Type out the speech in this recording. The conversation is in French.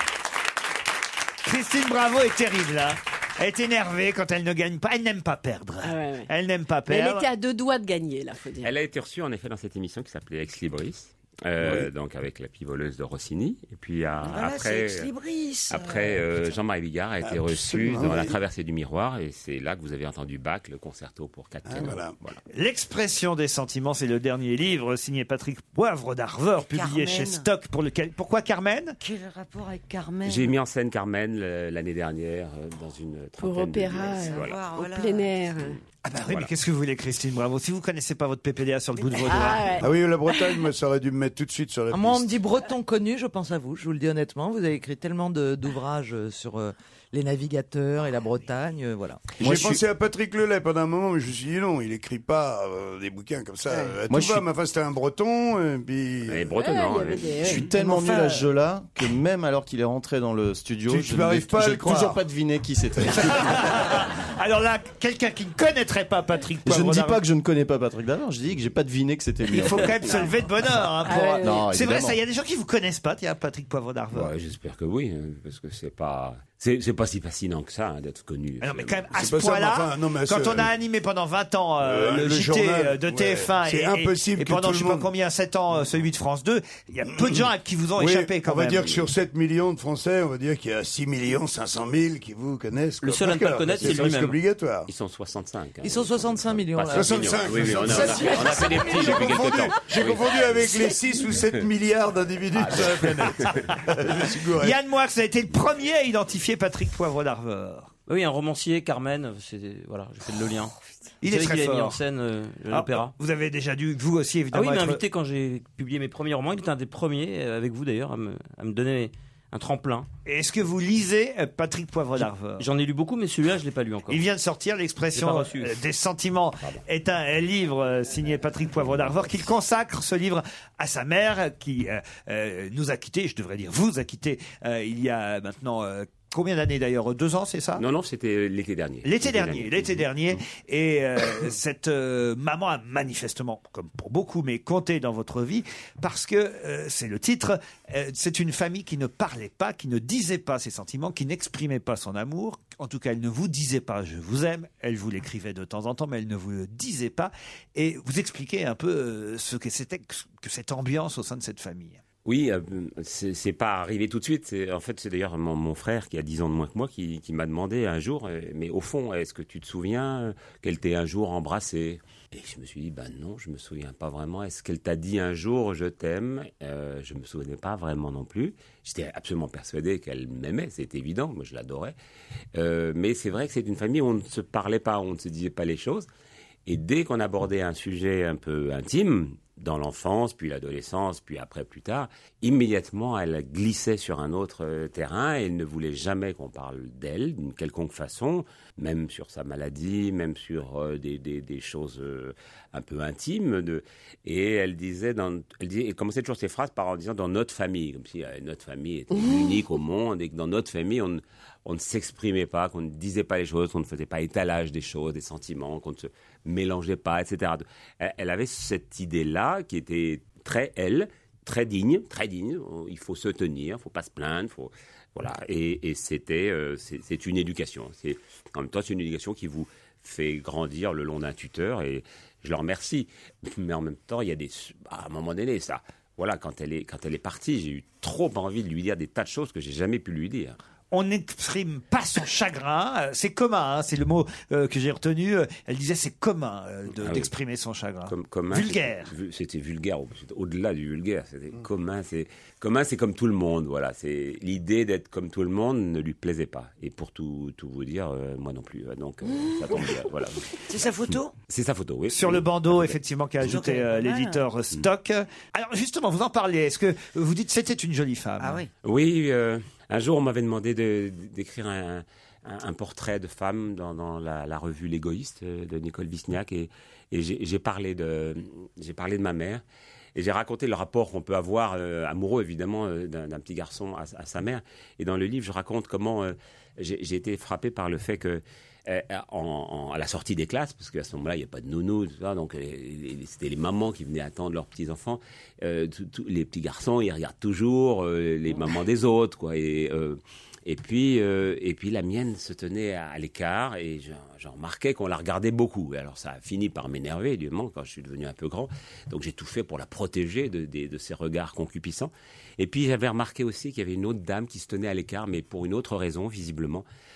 Christine Bravo est terrible hein. Elle est énervée quand elle ne gagne pas. Elle n'aime pas perdre. Elle n'aime pas Ah Mais perdre. elle était à deux doigts de gagner, là, faut dire. Elle a été reçue en effet dans cette émission qui s'appelait Ex Libris. euh, Donc avec la pivoleuse de Rossini. Et puis à- Voilà, c'est après, Ex Libris. après euh, Jean-Marie Bigard a été reçu Absolument, dans La oui. traversée du miroir. Et c'est là que vous avez entendu Bach, le concerto pour quatre pianos. Voilà. L'expression des sentiments, c'est le dernier livre signé Patrick Poivre d'Arvor, publié Carmen. chez Stock, pour lequel. Pourquoi Carmen Quel rapport avec Carmen J'ai mis en scène Carmen euh, l'année dernière euh, dans une Pour trentaine de opéra, pièces, euh, voilà. au plein air. Ah bah oui, mais qu'est-ce que vous voulez, Christine Bravo Si vous connaissez pas votre PPDA sur le bout de vos doigts. Ah Ah oui, la Bretagne, moi, ça aurait dû me mettre tout de suite sur la Ah, piste. Moi, on me dit breton connu, je pense à vous, je vous le dis honnêtement. Vous avez écrit tellement de- d'ouvrages euh, sur euh, les navigateurs et la Bretagne, euh, voilà. J'ai pensé à Patrick Lelay pendant un moment, mais je me suis dit non, il écrit pas euh, des bouquins comme ça. euh, à Moi, tout je va, suis- mais enfin, c'était un breton. Et puis... Je suis tellement nul à ce jeu-là que même alors qu'il est rentré dans le studio, Tu- tu je n'arrives n'ai pas à j'ai le croire. toujours pas deviné qui c'était. Alors là, quelqu'un qui ne connaîtrait pas Patrick je Poivre ne dis d'Arvor- pas que je ne connais pas Patrick Davard, je dis que j'ai pas deviné que c'était lui. Il faut quand même se lever de bonheur. hein, pour- Ah ouais, ouais. Non, c'est vrai, évidemment. ça, il y a des gens qui vous connaissent pas, tiens, Patrick Poivre d'Arvor. Ouais, J'espère que oui, hein, parce que c'est pas c'est c'est pas si fascinant que ça hein, d'être connu. Ah non, mais quand même, à C'est ce pas ça, mais point-là, enfin, non, mais quand ce- on a animé pendant 20 ans euh, Euh, le, le JT journal, de ouais. TF1 et- C'est et, impossible et que pendant tout je sais le pas monde- combien, 7 ans, euh, celui de France 2, il y a peu de gens à qui vous ont Oui, échappé quand on va même. dire que sur 7 millions de Français, on va dire qu'il y a 6 millions 500 000 qui vous connaissent. Le quoi, seul à par ne pas le cœur. connaître, C'est c'est presque lui-même. obligatoire. Ils sont 65. hein. Ils sont 65 millions. Pas là. 65, Oui, oui, on a- on a- on a fait des petits J'ai depuis quelque confondu, temps. j'ai Oui. confondu avec les 6 ou 7 milliards d'individus Ah, sur la planète. Je me suis gouré. Yann Moix a été le premier à identifier Patrick Poivre d'Arvor. Oh, Oui, un romancier, Carmen, c'est- voilà, je fais le lien. Il Vous est savez très qu'il a mis fort. en scène euh, Alors, l'opéra. Vous avez déjà dû, vous aussi, Ah oui, évidemment. il m'a être- invité quand j'ai publié mes premiers romans. Il était un des premiers, euh, avec vous d'ailleurs, à me, à me donner un tremplin. Est-ce que vous lisez euh, Patrick Poivre d'Arvor J'en ai lu beaucoup, mais celui-là, je l'ai pas lu encore. Il vient de sortir J'ai pas l'expression reçu. euh, des sentiments. Est un, un livre euh, signé Patrick Poivre d'Arvor qu'il consacre ce livre à sa mère euh, qui euh, euh, nous a quittés, je devrais dire vous a quittés euh, il y a maintenant euh, combien d'années d'ailleurs Deux ans, c'est ça Non, non, c'était l'été dernier. L'été dernier, l'été dernier, et euh, cette euh, maman a manifestement, comme pour beaucoup, mais compté dans votre vie parce que euh, c'est le titre. euh, c'est une famille qui ne parlait pas, qui ne disait pas ses sentiments, qui n'exprimait pas son amour. En tout cas, elle ne vous disait pas "je vous aime". Elle vous l'écrivait de temps en temps, mais elle ne vous le disait pas. Et vous expliquez un peu euh, ce que c'était que que cette ambiance au sein de cette famille. Oui, euh, c'est c'est pas arrivé tout de suite. C'est- En fait, c'est d'ailleurs mon, mon frère qui a 10 ans de moins que moi qui, qui m'a demandé un jour, euh, mais au fond, est-ce que tu te souviens euh, qu'elle t'ait un jour embrassée Et je me suis dit, ben non, je me souviens pas vraiment. Est-ce qu'elle t'a dit un jour je t'aime Euh, Je me souvenais pas vraiment non plus. J'étais absolument persuadé qu'elle m'aimait, c'est évident. Moi, je l'adorais. Euh, mais c'est vrai que c'est une famille où on ne se parlait pas, on ne se disait pas les choses. Et dès qu'on abordait un sujet un peu intime, dans l'enfance, puis l'adolescence, puis après, plus tard, immédiatement, elle glissait sur un autre euh, terrain et elle ne voulait jamais qu'on parle d'elle d'une quelconque façon, même sur sa maladie, même sur euh, des, des- des choses euh, un peu intimes. De... Et elle disait, dans... elle, disait- elle commençait toujours ses phrases par en disant dans notre famille, comme si euh, notre famille était unique au monde et que dans notre famille, on, ne- on ne s'exprimait pas, qu'on ne disait pas les choses, qu'on ne faisait pas étalage des choses, des sentiments, qu'on ne se mélangeait pas, etc. Elle- Elle avait cette idée-là qui était très elle, très digne, très digne. On- Il faut se tenir, il faut pas se plaindre, faut voilà. Et, et c'était, euh, c'est c'est une éducation. C'est en même temps c'est une éducation qui vous fait grandir le long d'un tuteur et je le remercie. Mais en même temps, il y a des bah, à un moment donné ça. Voilà, quand elle est quand elle est partie, j'ai eu trop envie de lui dire des tas de choses que j'ai jamais pu lui dire. on n'exprime pas son chagrin. Euh, C'est commun, hein, c'est le mot euh, que j'ai retenu. Euh, Elle disait c'est commun euh, de- Ah oui. d'exprimer son chagrin. Comme, commun, Vulgaire. c'était- vu- C'était vulgaire, au- c'était au-delà du vulgaire. C'était commun, c'est commun, c'est comme tout le monde. Voilà, c'est l'idée d'être comme tout le monde ne lui plaisait pas. Et pour tout, tout vous dire, euh, moi non plus. Euh, Donc euh, ça tombe bien. Voilà. C'est sa photo C'est sa photo, oui. Ah, Hmm. Sur le bandeau, effectivement, qu'a ajouté euh, Voilà. l'éditeur Stock. Alors justement, vous en parlez. Est-ce que vous dites c'était une jolie femme Ah oui. Oui, euh, un jour on m'avait demandé de- d'écrire un, un- un portrait de femme dans, dans la, la revue L'égoïste euh, de Nicole Bisniac et, et j'ai j'ai parlé, de- j'ai parlé de ma mère et j'ai raconté le rapport qu'on peut avoir, euh, amoureux évidemment, euh, d'un d'un petit garçon à, à sa mère. Et dans le livre, je raconte comment euh, j'ai j'ai été frappé par le fait que euh, en- en- à la sortie des classes, parce qu'à ce moment-là, il n'y a pas de nounou, tout ça, donc euh, les- c'était les mamans qui venaient attendre leurs petits-enfants. Euh, tout- tout- les petits garçons, ils regardent toujours euh, les mamans des autres, quoi. Et, euh, et, puis, euh, et puis la mienne se tenait à, à l'écart et je- j'en remarquais qu'on la regardait beaucoup. Et Alors ça a fini par m'énerver, évidemment, quand je suis devenu un peu grand. Donc j'ai tout fait pour la protéger de, de- de ces regards concupiscents. Et puis j'avais remarqué aussi qu'il y avait une autre dame qui se tenait à l'écart, mais pour une autre raison, visiblement.